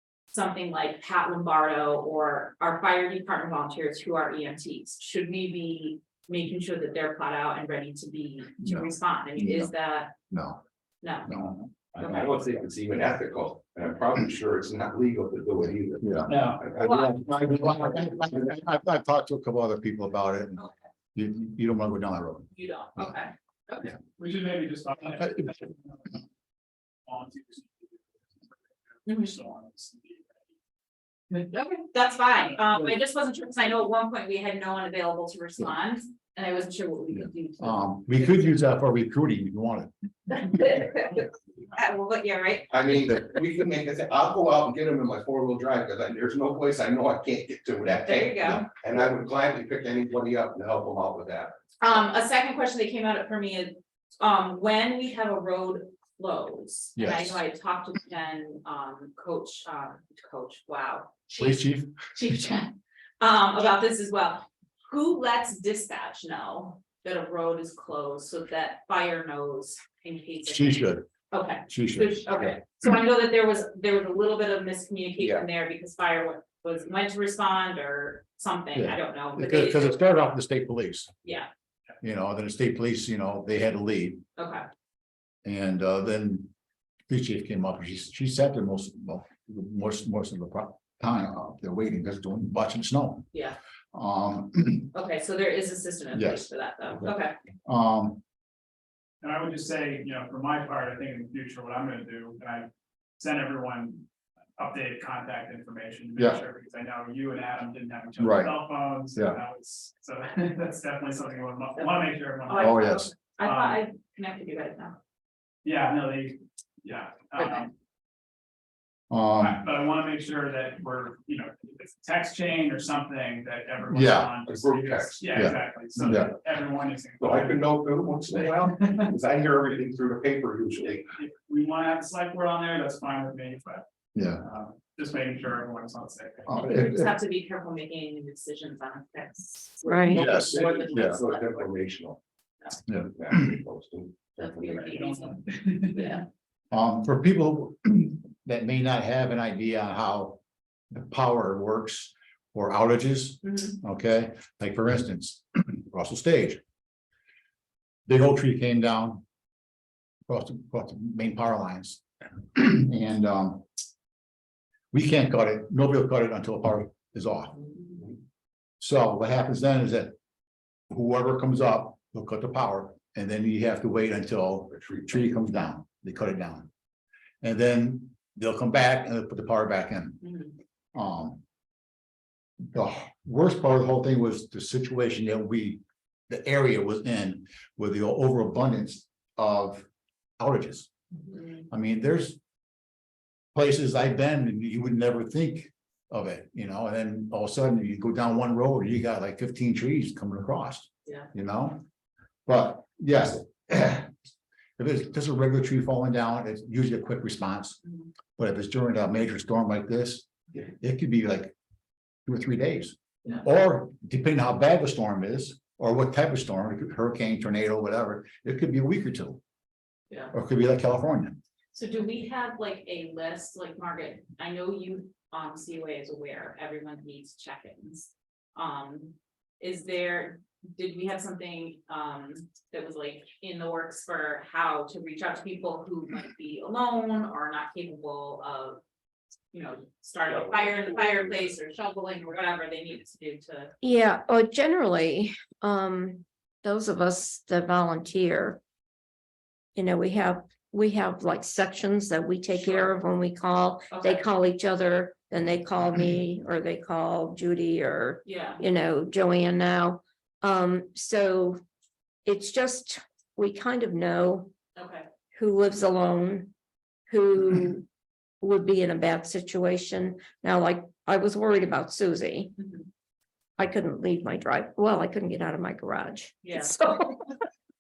Something like Pat Lombardo or our fire department volunteers who are EMTs, should we be making sure that they're plowed out and ready to be, to No. respond? I mean, is that, No, no, no, I don't think it's even ethical, and I'm probably sure it's not legal to do it either. yeah. No, I- I- I- I've talked to a couple other people about it and Okay. you, you don't want to go down that road. you don't, okay. we should maybe just. talk about that. Volunteers. Hmm. Mhm. So on, it's- Okay, that's fine. Um, I just wasn't sure, because I know at one point we had no one available to respond, and I wasn't sure what we could do. Um, we could use that for recruiting if you wanted. to- Uh, well, but yeah, right, I mean, we can make it, I'll go out and get them in my four-wheel drive, because there's no place I know I can't get to that there you day. go. And I would gladly pick anybody up to help them out with that. Um, a second question that came out for me is, um, when we have a road close. and I Yes. know I talked to Jen, um, coach, um, coach, wow. Police chief, Chief Chen, um, about this as well. Who lets dispatch know that a road is closed so that fire knows in case? it- she should, Okay. she should. Which, okay, so I know that there was, there was a little bit of miscommunication there because fire wa- was meant to respond or something, I don't know. but Because, because it they- started off with the state police, Yeah, you know, then the state police, you know, they had to leave. okay, And uh, then police chief came up, and she, she sat there most, well, most, most of the pro- time, uh, they're waiting, just doing, watching snow. yeah, Um, okay, so there is a system in place Yes. for that though, Yeah. okay, um, And I would just say, you know, for my part, I think in the future, what I'm gonna do, and I send everyone updated contact information. to Yeah. make sure Because I know you and Adam didn't have each other's Right. cell phones. Yeah. and that was- So that's definitely something I want to make sure Oh, I- everyone, oh, yes, I thought I connected you guys now. yeah, no, they, yeah. Okay. Um, um, Um, Right, But I wanna make sure that we're, you know, if it's a text chain or something that everyone's Yeah, on. a just- group text. Yeah, Yeah. exactly, so Yeah. that everyone is. So I can know through once in a while, because I hear everything through the paper usually. If We wanna have a select board on there, that's fine with me, but, yeah. um, just making sure everyone's on the same. page. Uh, You if- just have to be careful making any decisions on this. Right. Yes, More than yeah. just So it's like- informational. Yeah. posting. That's weird. I don't know. Yeah, Um, for people that may not have an idea on how the power works or outages, Mhm. okay? Like for instance, Russell Stage. Big old tree came down. Across, the- across the main power lines. And, um. We can't cut it, nobody will cut it until power is off. So what happens then is that whoever comes up will cut the power, and then you have to wait until A tree. tree comes down, they cut it down. And then they'll come back and they'll put the power back in, Mhm. um. The worst part of the whole thing was the situation that we, the area was in with the overabundance of outages. Mhm. I mean, there's. Places I've been and you would never think of it, you know, and then all of a sudden you go down one road, you got like fifteen trees coming across. Yeah. You know? But yes. If it's just a regular tree falling down, it's usually a quick response. Mhm. But if it's during a major storm like this, Yeah. it could be like. Two or three days. Yeah. Or depending how bad the storm is, or what type of storm, it could- hurricane, tornado, whatever, it could be a week or two. Yeah. Or it could be like California. So do we have like a list, like Margaret, I know you, um, COA is aware, everyone needs check-ins. Um, is there, did we have something, um, that was like in the works for how to reach out to people who might be alone or not capable of? You know, starting a fire in the fireplace or shoveling or whatever they needed to do to, Yeah, or generally, um, those of us that volunteer. You know, we have, we have like sections that we take care of when we call, they okay, call each other, then they call me, or they call Judy or, yeah, you know, Joanne now. Um, so it's just, we kind of know okay, who lives alone, who would be in a bad situation. Now, like, I was worried about Susie. mhm, I couldn't leave my drive, well, I couldn't get out of my garage. yeah. So